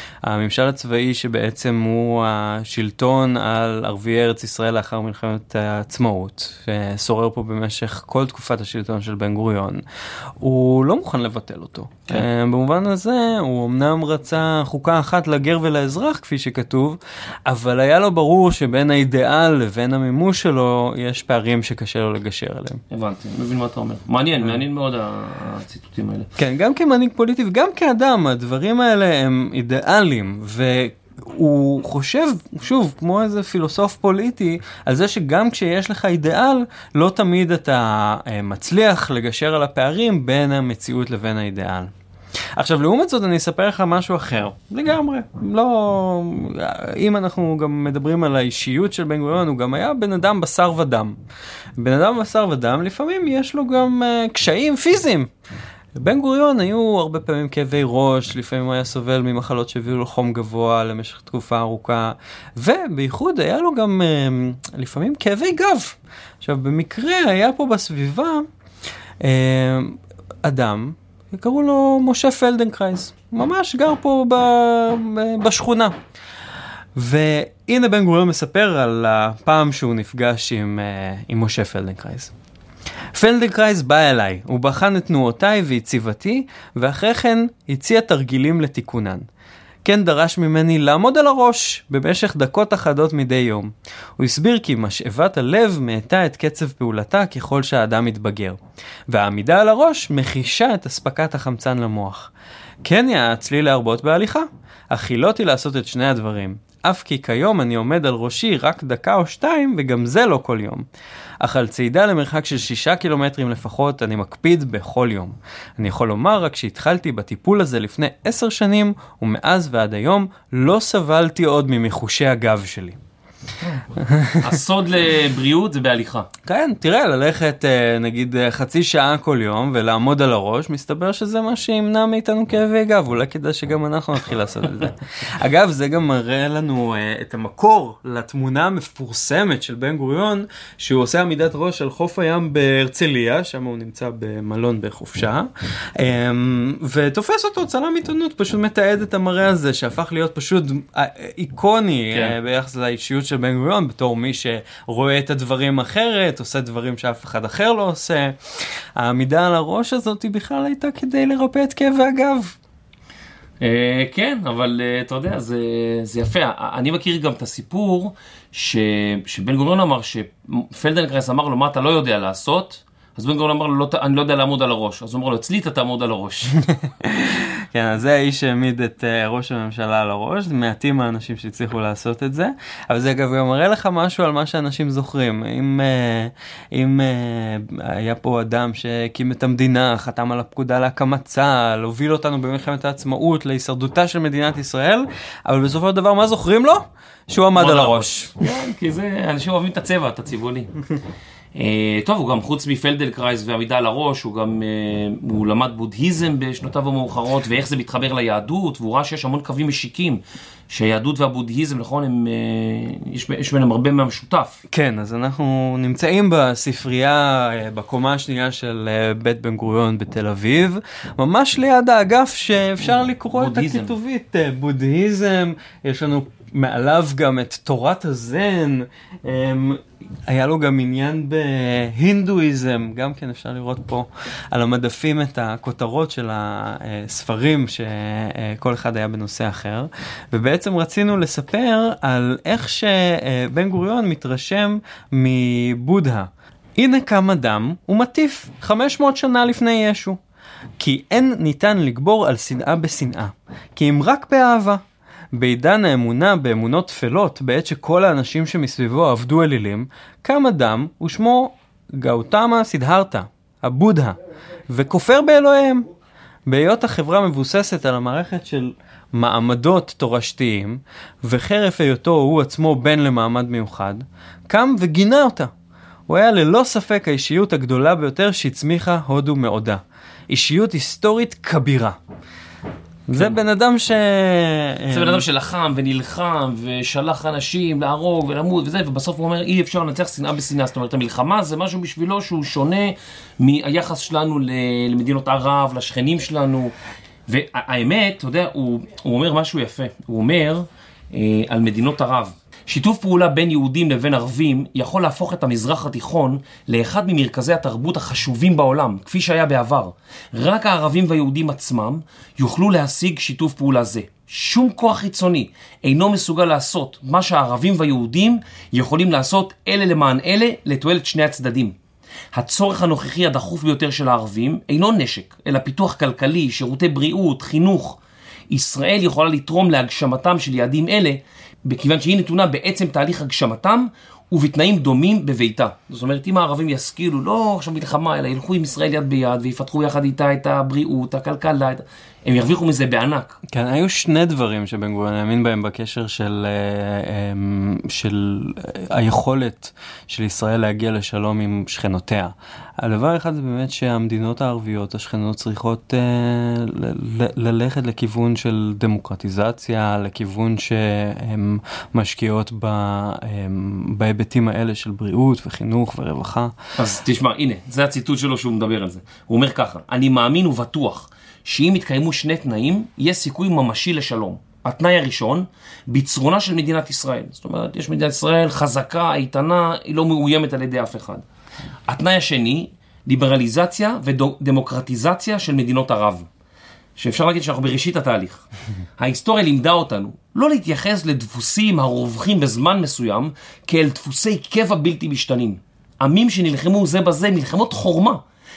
הממשל הצבאי שבעצם הוא השלטון על ערביי ארץ ישראל לאחר מלחמת העצמאות, ששורר פה במשך כל תקופת השלטון של בן גוריון, הוא לא מוכן לבטל אותו. כן. אה, במובן הזה הוא אמנם רצה חוקה אחת לגר ולאזרח כפי שכתוב, אבל היה לו ברור שבין האידיאל לבין המימוש שלו יש פערים שקשה לו לגשר עליהם. הבנתי, מבין מה אתה אומר. מעניין. מעניין מאוד הציטוטים האלה. כן, גם כמנהיג פוליטי וגם כאדם, הדברים האלה הם אידיאליים, והוא חושב, שוב, כמו איזה פילוסוף פוליטי, על זה שגם כשיש לך אידיאל, לא תמיד אתה אה, מצליח לגשר על הפערים בין המציאות לבין האידיאל. עכשיו, לעומת זאת, אני אספר לך משהו אחר, לגמרי. לא... אם אנחנו גם מדברים על האישיות של בן גוריון, הוא גם היה בן אדם בשר ודם. בן אדם בשר ודם, לפעמים יש לו גם uh, קשיים פיזיים. לבן גוריון היו הרבה פעמים כאבי ראש, לפעמים הוא היה סובל ממחלות שהביאו לו חום גבוה למשך תקופה ארוכה, ובייחוד היה לו גם uh, לפעמים כאבי גב. עכשיו, במקרה היה פה בסביבה uh, אדם וקראו לו משה פלדנקרייס, ממש גר פה ב, בשכונה. והנה בן גוריון מספר על הפעם שהוא נפגש עם, עם משה פלדנקרייס. פלדנקרייס בא אליי, הוא בחן את תנועותיי ויציבתי, ואחרי כן הציע תרגילים לתיקונן. כן דרש ממני לעמוד על הראש במשך דקות אחדות מדי יום. הוא הסביר כי משאבת הלב מאטה את קצב פעולתה ככל שהאדם מתבגר, והעמידה על הראש מחישה את אספקת החמצן למוח. כן יעץ לי להרבות בהליכה, אך חילותי לעשות את שני הדברים. אף כי כיום אני עומד על ראשי רק דקה או שתיים, וגם זה לא כל יום. אך על צעידה למרחק של שישה קילומטרים לפחות, אני מקפיד בכל יום. אני יכול לומר רק שהתחלתי בטיפול הזה לפני עשר שנים, ומאז ועד היום לא סבלתי עוד ממחושי הגב שלי. הסוד לבריאות זה בהליכה. כן, תראה, ללכת אה, נגיד אה, חצי שעה כל יום ולעמוד על הראש, מסתבר שזה מה שימנע מאיתנו כאבי גב, אולי כדאי שגם אנחנו נתחיל לעשות את זה. אגב, זה גם מראה לנו uh, את המקור לתמונה המפורסמת של בן גוריון, שהוא עושה עמידת ראש על חוף הים בהרצליה, שם הוא נמצא במלון בחופשה, um, ותופס אותו צלם עיתונות, פשוט מתעד את המראה הזה, שהפך להיות פשוט איקוני כן. ביחס לאישיות של בן גוריון, בתור מי שרואה את הדברים אחרת, עושה דברים שאף אחד אחר לא עושה. העמידה על הראש הזאת היא בכלל הייתה כדי לרפא את כאבי הגב. אה, כן, אבל אה, אתה יודע, זה יפה. אני מכיר גם את הסיפור שבן גוריון אמר, שפלדנקרייס אמר לו, מה אתה לא יודע לעשות? אז בן גוריון אמר לו, לא, אני לא יודע לעמוד על הראש. אז הוא אמר לו, אצלי אתה תעמוד על הראש. כן, אז זה האיש שהעמיד את uh, ראש הממשלה על הראש, מעטים האנשים שהצליחו לעשות את זה, אבל זה אגב גם מראה לך משהו על מה שאנשים זוכרים. אם, uh, אם uh, היה פה אדם שהקים את המדינה, חתם על הפקודה להקמת צה"ל, הוביל אותנו במלחמת העצמאות להישרדותה של מדינת ישראל, אבל בסופו של דבר מה זוכרים לו? שהוא עמד על הראש. כן, כי זה, אנשים אוהבים את הצבע, את הצבעוני. אה, טוב, הוא גם חוץ מפלדלקרייס ועמידה על הראש, הוא גם, אה, הוא למד בודהיזם בשנותיו המאוחרות, ואיך זה מתחבר ליהדות, והוא ראה שיש המון קווים משיקים, שהיהדות והבודהיזם, נכון, הם, אה, יש, יש ביניהם הרבה מהמשותף. כן, אז אנחנו נמצאים בספרייה, בקומה השנייה של בית בן גוריון בתל אביב, ממש ליד האגף שאפשר לקרוא בודהיזם. את הכיתובית, בודהיזם, יש לנו מעליו גם את תורת הזן, היה לו גם עניין בהינדואיזם, גם כן אפשר לראות פה על המדפים את הכותרות של הספרים שכל אחד היה בנושא אחר, ובעצם רצינו לספר על איך שבן גוריון מתרשם מבודהה. הנה קם אדם ומטיף 500 שנה לפני ישו. כי אין ניתן לגבור על שנאה בשנאה, כי אם רק באהבה. בעידן האמונה באמונות טפלות, בעת שכל האנשים שמסביבו עבדו אלילים, קם אדם ושמו גאותמה סידהרתה, הבודהה, וכופר באלוהיהם. בהיות החברה מבוססת על המערכת של מעמדות תורשתיים, וחרף היותו הוא עצמו בן למעמד מיוחד, קם וגינה אותה. הוא היה ללא ספק האישיות הגדולה ביותר שהצמיחה הודו מעודה. אישיות היסטורית כבירה. זה בן אדם ש... זה בן אדם שלחם ונלחם ושלח אנשים להרוג ולמות וזה, ובסוף הוא אומר אי אפשר לנצח שנאה בשנאה. זאת אומרת, המלחמה זה משהו בשבילו שהוא שונה מהיחס שלנו למדינות ערב, לשכנים שלנו. והאמת, אתה יודע, הוא, הוא אומר משהו יפה. הוא אומר אה, על מדינות ערב. שיתוף פעולה בין יהודים לבין ערבים יכול להפוך את המזרח התיכון לאחד ממרכזי התרבות החשובים בעולם, כפי שהיה בעבר. רק הערבים והיהודים עצמם יוכלו להשיג שיתוף פעולה זה. שום כוח חיצוני אינו מסוגל לעשות מה שהערבים והיהודים יכולים לעשות אלה למען אלה לתועלת שני הצדדים. הצורך הנוכחי הדחוף ביותר של הערבים אינו נשק, אלא פיתוח כלכלי, שירותי בריאות, חינוך. ישראל יכולה לתרום להגשמתם של יעדים אלה בכיוון שהיא נתונה בעצם תהליך הגשמתם ובתנאים דומים בביתה. זאת אומרת, אם הערבים ישכילו, לא עכשיו מלחמה, אלא ילכו עם ישראל יד ביד ויפתחו יחד איתה את הבריאות, הכלכלה, הם ירוויחו מזה בענק. כן, היו שני דברים שבן גוריון האמין בהם בקשר של, אה, אמ, של היכולת של ישראל להגיע לשלום עם שכנותיה. הדבר האחד זה באמת שהמדינות הערביות, השכנות, צריכות אה, ללכת לכיוון של דמוקרטיזציה, לכיוון שהן משקיעות ב, אמ, בהיבטים האלה של בריאות וחינוך ורווחה. אז תשמע, הנה, זה הציטוט שלו שהוא מדבר על זה. הוא אומר ככה, אני מאמין ובטוח. שאם יתקיימו שני תנאים, יהיה סיכוי ממשי לשלום. התנאי הראשון, בצרונה של מדינת ישראל. זאת אומרת, יש מדינת ישראל חזקה, איתנה, היא לא מאוימת על ידי אף אחד. התנאי השני, ליברליזציה ודמוקרטיזציה של מדינות ערב. שאפשר להגיד שאנחנו בראשית התהליך. ההיסטוריה לימדה אותנו לא להתייחס לדפוסים הרווחים בזמן מסוים כאל דפוסי קבע בלתי משתנים. עמים שנלחמו זה בזה מלחמות חורמה